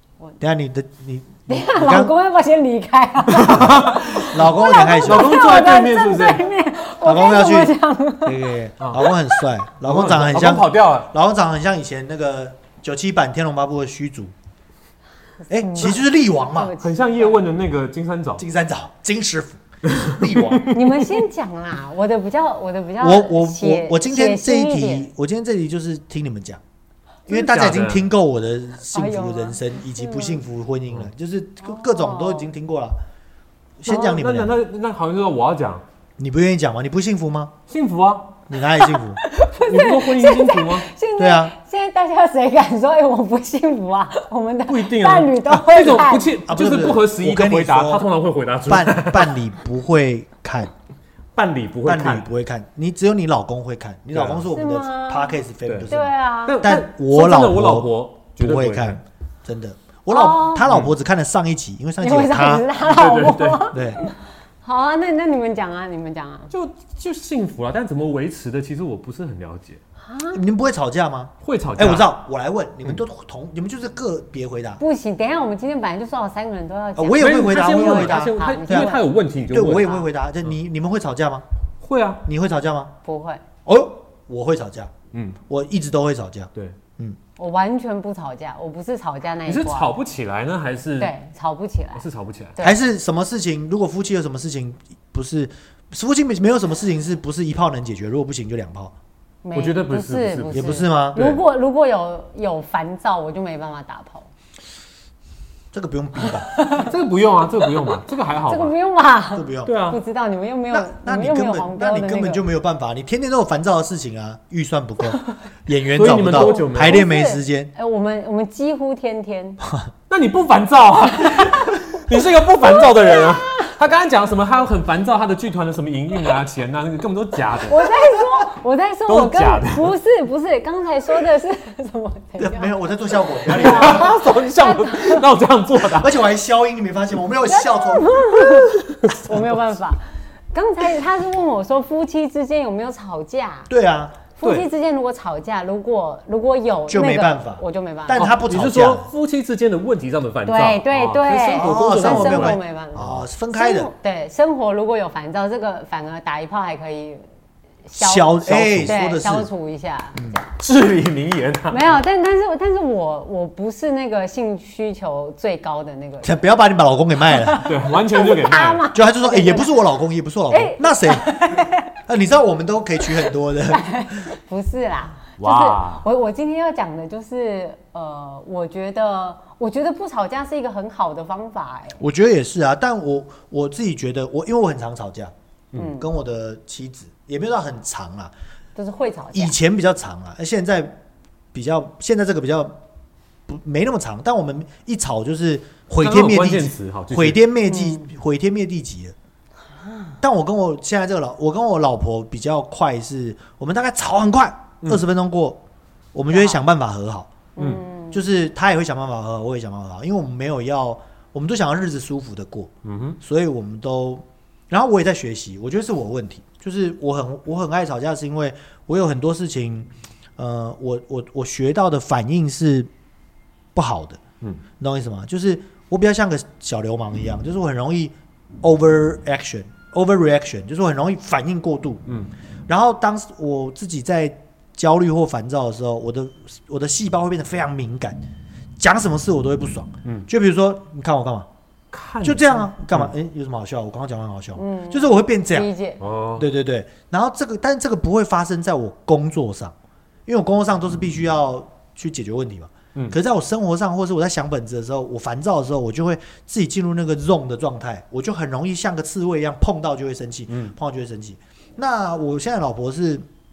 等一下你的你，等一下你刚 老公要不要先离开啊？老公有点害羞老，公坐在对面是不正是？对面，老我公要该去怎么讲？对对对，老公很帅，老公长得很老像公，跑掉了。老公长得很像以前那个九七版《天龙八部》的虚 竹，哎，其实就是力王嘛，很像叶问的那个金三角，金三角金师傅， 力王。 你们先讲啦，我的比较，我的比较我我我啊写我今天这一，写心点题，我今天这题就是听你们讲，因真的为大家已假经的听够我的幸哎呦福啊人生以及不幸福婚嗯姻了，就是各各种都已经听过了。先讲你们哦那俩，那那那好像就是我要讲，你不愿意讲吗？你不幸福吗？幸福啊！你哪里幸福？ 你不说婚姻幸福吗？现在对啊，现在大家谁敢说哎、我不幸福啊？ 我们的不一定啊，伴侣都啊会 这种看不切啊不就是是不合时我宜跟的你回答，说他通常会回答出伴伴侣不会看，伴侣不会伴侣看，不会看，你只有你老公会看，你老公对啊是我们的是吗 podcast fan，就是对啊，但但我说真的老我婆老婆绝对不会看看，，真的。我老哦他老婆只看了上一集，因为上一你集为有啥他只是，他老对婆？对对，对，好啊，那那你们讲啊，你们讲啊。就就幸福啊了，但怎么维持的，其实我不是很了解，你们不会吵架吗？会吵架，哎，我知，道，我来问你嗯们都同，你们就是个别回答。不行，等一下，我们今天本来就说好三个人都要呃讲。我也会回答，他我先也问会你回他答，先他好你因为他有问题，你就对我也问啊嗯会回答。就你你们会吵架吗？会啊，你会吵架吗？不会，哦，我会吵架，嗯，我一直都会吵架。对，我完全不吵架，我不是吵架那一你挂。是吵不起来呢，还是对，吵不起来。是吵不起来？对还是什么事情？如果夫妻有什么事情不是夫妻没没有什么事情是不是一炮能解决？如果不行就两炮，没我觉得不不是不是不也不是吗？对如果如果有有烦躁，我就没办法打炮。这个不用逼 吧？这个不用啊，这个不用吧，这个还好这个吧不？用吧这？个不用。对啊不，知道你们又没有那，那们你又没根有本黄那标的你那根本个就。没有办法，你天天都有烦躁的事情啊，预 算不够，演员所以找你不们到多久，没有排练没不是时间。哎，我们我们几乎 天天那你不烦躁啊？ 你是一个不烦躁的人啊。他刚刚讲什么？他很烦躁，他的剧团的什么营运啊、钱啊，那个根本都假 的。我在说，我在说，都是我跟假的不是不是，刚才说的是 什么？等一下没有，我在做效果，不要理我他手你像我， 那我这样做的啊、而且我还消音，你没发现吗？我没有笑出。我没有办法。刚才他是问我说，夫妻之间有没有吵架？对啊，夫妻之间如果吵架，如果如果有、那个，就没办法我就没办法。但他不你吵是架说，夫妻之间的问题上的烦躁？对对哦对跟生活工哦作上生的活没有问关题系没办法哦，是分开的生活。对生活如果有烦躁，这个反而打一炮还可以消消除哎说的对是消除一下。这样至理名言 啊。没有，但但是但是我我不是那个性需求最高的那个人，不要把你把老公给卖 了。对，完全就给卖他了。嘛，就他就说，哎、也不是我老公，也不是我老公，哎那 谁？啊，你知道我们都可以娶很多的， 不是啦，就是哇我我今天要讲的就是呃，我觉得我觉得不吵架是一个很好的方法哎、我觉得也是啊。但我我自己觉得我，因为我很常吵架，嗯，嗯跟我的妻子也没有到很长啦，就是会吵架以。前比较长啦，现在比较现在这个比较不没那么长，但我们一吵就是毁天刚刚有灭关键地，词好，继续毁天灭地，毁天灭地级了。但我跟我现在这个老，我跟我老婆比较快是，我们大概吵很快，嗯二十分钟过，我们就会想办法和好。嗯，就是他也会想办法和我也想办法和，因为我们没有要，我们都想要日子舒服的过，嗯哼，所以我们都，然后我也在学习，我觉得是我问题，就是我很我很爱吵架，是因为我有很多事情，呃，我我我学到的反应是不好的，嗯，你懂我意思吗？就是我比较像个小流氓一样，就是我很容易 over action over reaction，就是我很容易反应过度，嗯，然后当时我自己在焦虑或烦躁的时候，我的我的细胞会变得非常敏感，讲什么事我都会不爽。嗯就比如说，你看我干嘛？看就这样啊，干嘛？哎、有什么好笑？我刚刚讲完很好笑，就是我会变这样。理解。哦，对对对，然后这个，但这个不会发生在我工作上，因为我工作上都是必须要去解决问题嘛。嗯可是在我生活上，或是我在想本子的时候，我烦躁的时候，我就会自己进入那个 zone 的状态，我就很容易像个刺猬一样，碰到就会生气，嗯碰到就会生气。那我现在老婆是，